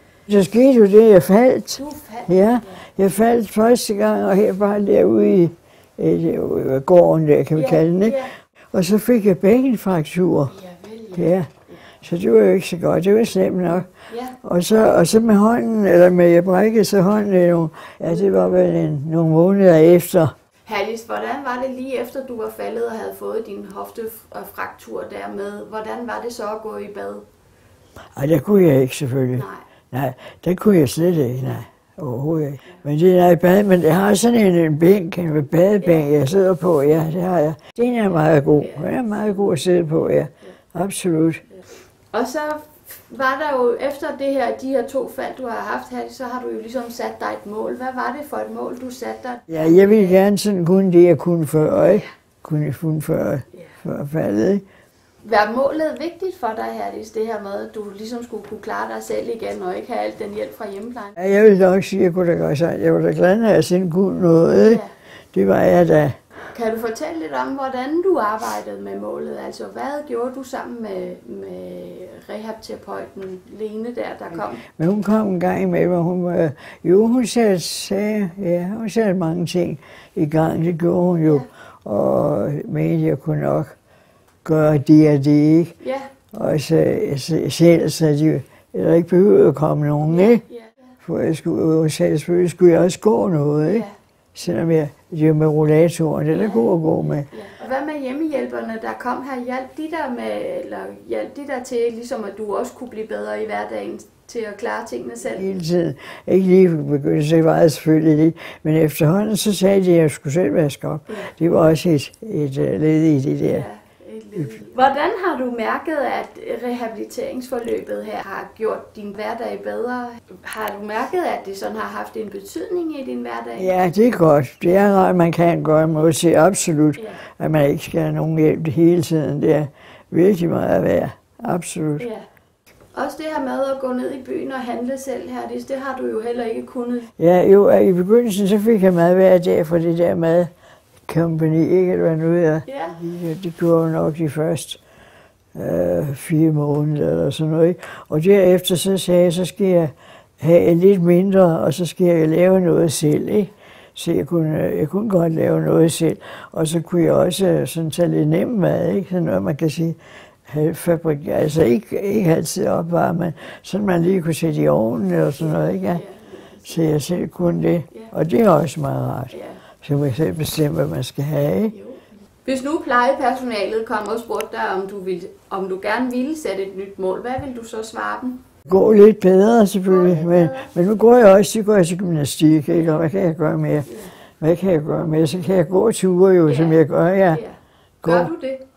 Så skete jo det, jeg faldt. Du faldt. Ja, jeg faldt første gang, og her bare derude i, i gården der, kan vi Ja, kalde den, ikke? ja. Og så fik jeg bækkenfraktur. Ja, vel, ja. Ja, så det var jo ikke så godt. Det var slemt nok. ja. Og så, og så med hånden, eller med jeg brækkede så hånden, ja, det var vel en, nogle måneder efter. Hallis, hvordan var det lige efter, du var faldet og havde fået din hoftefraktur dermed? Hvordan var det så at gå i bad? Ej, det kunne jeg ikke selvfølgelig. Nej. Nej, det kunne jeg slet ikke, nej. Overhovedet ikke. Men det er i bad, men det har sådan en, en bænk, en badebænk, jeg sidder på, ja, det har jeg. Den er meget god. Den er meget god at sidde på, ja. Absolut. Og så var der jo efter det her, de her to fald, du har haft her, så har du jo ligesom sat dig et mål. Hvad var det for et mål, du satte dig? Ja, jeg ville gerne sådan kunne det, jeg kunne før, ikke? Kunne jeg kunne før, før faldet, ikke? Var målet vigtigt for dig, Herdis, det her med, at du ligesom skulle kunne klare dig selv igen, og ikke have al den hjælp fra hjemmeplejen? Ja, jeg vil nok sige, at jeg kunne da godt sige, jeg var da glad, når jeg sådan kunne noget, ikke? Det var jeg da. Kan du fortælle lidt om, hvordan du arbejdede med målet? Altså, hvad gjorde du sammen med, med rehabterapeuten Lene der, der kom? Men hun kom en gang med, hvor hun var, jo, hun satte, sagde, ja, hun satte mange ting i gang, det gjorde hun jo. Og mente, jeg kunne nok gøre det og det, ikke? Ja, Og så, så selv, så de, der ikke behøvede at komme nogen, ikke? ja, For jeg skulle, så selvfølgelig skulle jeg også gå noget, ikke? ja. Selvom jeg, var med rollatoren, det er god at gå med. Ja. Og hvad med hjemmehjælperne, der kom her? Hjalp de der med, eller hjalp de der til, ligesom at du også kunne blive bedre i hverdagen til at klare tingene selv? hele tiden. Ikke lige begyndelsen, det var jeg selvfølgelig ikke. Men efterhånden så sagde de, at jeg skulle selv vaske op. Ja. Det var også et, et uh, led i det der. Ja. Hvordan har du mærket, at rehabiliteringsforløbet her har gjort din hverdag bedre? Har du mærket, at det sådan har haft en betydning i din hverdag? Ja, det er godt. Det er rart, man kan måde til absolut, Ja. at man ikke skal have nogen hjælp hele tiden. Det er virkelig meget værd. Absolut. ja. Også det her med at gå ned i byen og handle selv her, det, det har du jo heller ikke kunnet. Ja, jo, i begyndelsen så fik jeg mad hver dag for det der mad company, ikke? Eller nu er. Ja. Det, gjorde nok de første øh, fire måneder eller sådan noget. Ikke? Og derefter så sagde jeg, så skal jeg have lidt mindre, og så skal jeg lave noget selv. Ikke? Så jeg kunne, jeg kunne godt lave noget selv. Og så kunne jeg også øh, sådan tage lidt nem mad, ikke? Sådan noget, man kan sige, fabrik, altså ikke, ikke altid opvarme, men sådan man lige kunne sætte i ovnen eller sådan noget, ikke? Så jeg selv kunne det. Og det er også meget rart. Så man selv bestemme, hvad man skal have, ikke? Hvis nu plejepersonalet kom og spurgte dig, om du, ville, om du gerne ville sætte et nyt mål, hvad vil du så svare dem? gå lidt bedre selvfølgelig, men, men nu går jeg også, så går jeg til gymnastik, ikke? og hvad kan jeg gøre mere? Hvad kan jeg gøre mere? Så kan jeg gå ture jo, Ja. som jeg gør, ja. Gør du det?